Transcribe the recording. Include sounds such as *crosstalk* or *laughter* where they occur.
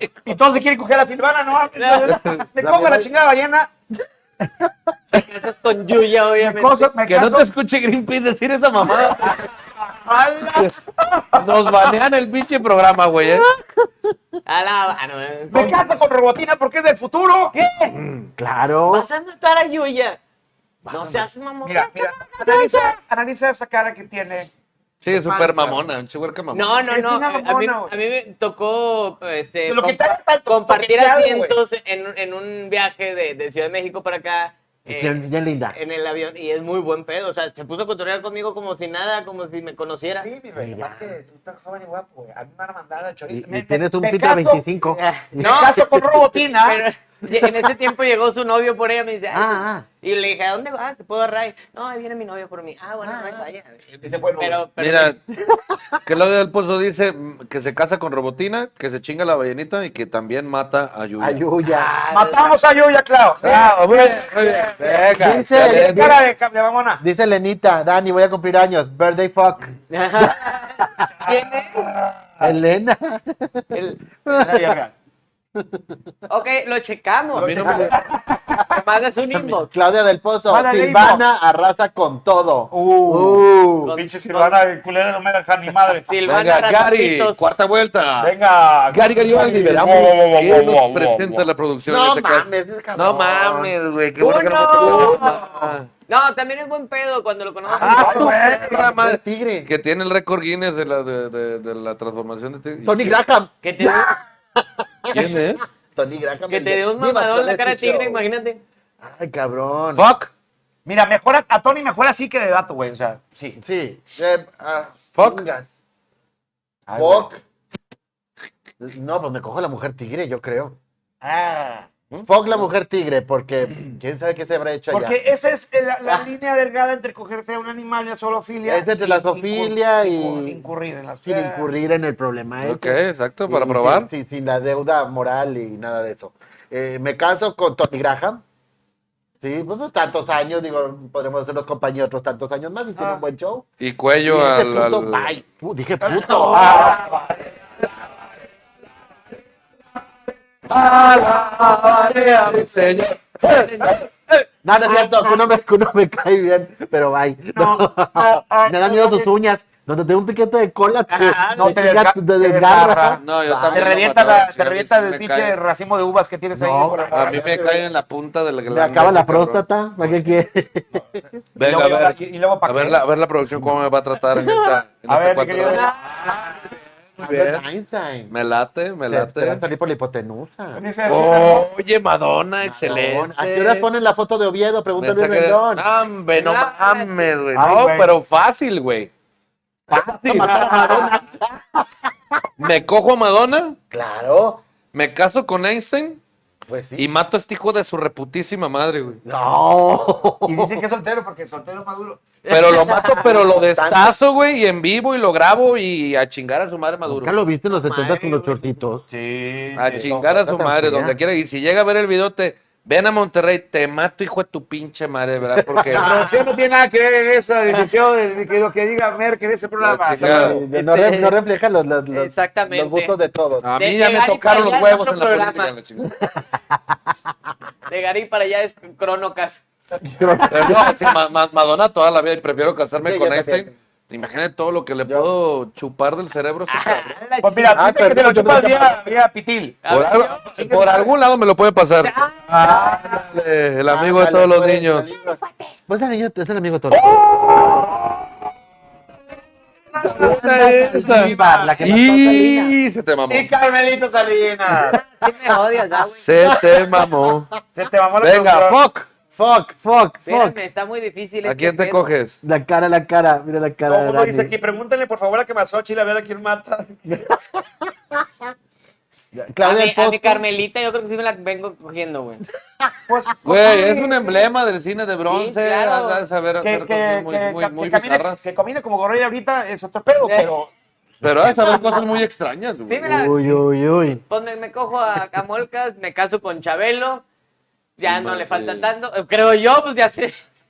Y todos se quieren coger a Silvana, ¿no? Entonces, me cojo a la chingada ballena. Estás con Yuya, Me, obviamente. coso- me Que no caso. te escuche Greenpeace decir esa mamada. Nos banean el pinche programa, güey. ¿eh? A la. Ah, no, eh. Me caso con Robotina porque es del futuro. Claro. Vas a matar a Yuya. No seas mamón. Mira, mira, analiza, analiza esa cara que tiene. Sí, súper Panza. mamona, un chihuahua mamona. No, no, Eres no. una A mí, mamona, güey. a mí me tocó este, Lo que te haga tanto compartir toqueteado, asientos en, un- en un viaje de, de Ciudad de México para acá. eh, Bien, bien linda. en el avión y es muy buen pedo. O sea, se puso a cotorrear conmigo como si nada, como si me conociera. Sí, mi rey, más que tú estás joven y guapo, güey. A mí me han mandado el Y, chorito. y Me- me- tienes un me pito de caso- 25. Ah, Me Y- caso con Robotina. *laughs* Pero en ese tiempo llegó su novio por ella, me dice, "Ay, Ah, ah. y le dije, ¿a dónde vas? ¿Te puedo a Ray? No, ahí viene mi novio por mí. Ah, bueno, Ray, vaya. Y se fue el pero, pero, Mira, que lo del pozo dice mm, que se casa con Robotina, que se chinga la ballenita y que también mata a Yuya. "Ah, Ayuya. Matamos a Yuya, Clau. Bravo, muy bien, muy bien. Venga, Dice- Qué excelente. cara de, ca- de mamona. Dice Lenita, Dani, voy a cumplir años. Birthday fuck. ¿quién es? Elena. El- Mira, *laughs* ok, lo checamos. A mí no *laughs* me- Te mandas un inbox. Claudia del Pozo. Mándale Silvana arrasa con todo. Uh, Uh. pinche Silvana de culera no me deja ni madre. Silvana Venga, Gary, Ratoncitos. cuarta vuelta. Venga. Gary Garibaldi, liberamos. Wow, wow, wow, ¿Quién wow, wow, nos presenta wow. la producción? No en este caso? mames, ese cabrón. No mames, güey. Qué bueno que Uno. no Ah, me- No, también es buen pedo cuando lo conoces. Ah, güey. Perra madre. tigre. Que tiene el récord Guinness de la, de, de- de la transformación de tigre. Tony Graham. que te, ¿Quién es? Tony Graham. que el te de- dé *laughs* un Diva mamadón en la Celebrity cara de tigre, Show. imagínate. Ay, cabrón. Fuck. Mira, mejor a, a Tony mejor así que de dato, güey. O sea, sí. Sí. Eh, ah, Fuck. chingas. Ay, Fuck. No, pues me cojo la mujer tigre, yo creo. Ah. ¿Mm? Fuck la mujer tigre, porque quién sabe qué se habrá hecho allá. Porque esa es la, la línea delgada entre cogerse a un animal y a zoofilia. Es entre sin la incur- zoofilia sin y- cu- Incurrir en la sin eh, incurrir en el problema Ok, ese. exacto, para Y probar. Sin, sin- sin la deuda moral y nada de eso. Eh, me caso con Tony Graham. Sí, pues no tantos años, digo, podremos hacer los compañeros otros tantos años más y Ah. tiene un buen show. Y Y cuello ese al. puto, al- ay, pu- *laughs* dije puto. Ah. Alabaré a mi Señor. No, no es cierto, que uno, me, que uno me cae bien, pero bye. No, No. ah, ah, me dan no, miedo no, tus uñas. Donde te da un piquete de cola, te, Ajá, no, te chinga, desga- te te desgarra. desgarra. No, yo Ah, Te también. lo revienta, mataba, la, sí, a te mí revienta sí me el pinche cae. racimo de uvas que tienes ahí. No, por la A cara. mí me cae en la punta del Me glande, acaba la ese cabrón. Pues próstata. ¿Para qué quieres? Venga, Y luego, a ver. y- y luego, ¿pa' a, ver qué? la, a ver la producción cómo me va a tratar en esta. En A esta ver, mi cuarta querido. ronda. Muy bien. Albert Einstein. Me late, me Te, te va a late. salir por la hipotenusa. Dice, Oye, Madonna, Cabrón, excelente. ¿A qué hora ponen la foto de Oviedo? Pregunta Luis Mensaje de- Rendón. Ah, hombre, no mames, güey. Ay, No, güey. pero fácil, güey. Fácil. me cojo a Madonna, Claro, me caso con Einstein pues sí. y mato a este hijo de su reputísima madre, *laughs* güey. *laughs* No. y dice que es soltero porque es soltero maduro. Pero lo mato, pero lo destazo, güey, y en vivo y lo grabo y a chingar a su madre Maduro. ¿Nunca lo viste en los 70 con los Madre, chortitos? Sí. A chingar a su tan madre, fea. donde quiera. Y si llega a ver el video, te ven a Monterrey, te mato, hijo de tu pinche madre, ¿verdad? *laughs* Porque. La producción no tiene nada que ver en esa decisión, en que lo eh, que diga Merck en ese programa. La chingada. No, no re- no refleja los, los, los- Exactamente. los gustos de todos. Ah, A De mí ya me llegar y tocaron los fallar huevos otro en la política, programa. la chingada. De Gary para allá es cronocas. Pero no, sí, Ma- Ma- Madonna toda la vida y prefiero casarme Sí, con yo también. Einstein. Imagínate todo lo que le puedo chupar del cerebro. a ese cabrón. Ah, la Pues mira, Ah, dice que te lo perdón, chupas perdón, vía, vía pitil. Ah, Por, algo- por algún lado me lo puede pasar. Ándale, el amigo de todos los Ándale, niños. Pues el niño- es el amigo de todos. Una esa. Saldívar, la que mató a Y se te mamó. Y Carmelito Salinas. *laughs* chingada, sí me odias, ¿no, güey? Se te mamó. Se te mamó la Venga, producción. fuck. Fuck, fuck, fuck. Espérame, está muy difícil. ¿A este quién te pedo. coges? La cara, la cara. Mira la cara. Todo el de mundo dice Dani. aquí, pregúntenle por favor a Camasochi a ver a quién mata. A Claudia mi, del a mi Pozo. Carmelita yo creo que sí me la vengo cogiendo, güey. *laughs* Pues, Güey, es sí, un sí. emblema del cine de bronce. claro. has de saber Que, hacer cosas que- muy, que- muy, que muy camine- bizarras. que camine como gorila ahorita es otro pedo, pero Pero has de saber cosas muy extrañas, güey. Sí, me la- Uy, uy, uy. Pues me, me cojo a Camolcas, me caso con Chabelo. Ya no le falta Madre. tanto. Eh, Creo yo, pues ya sé.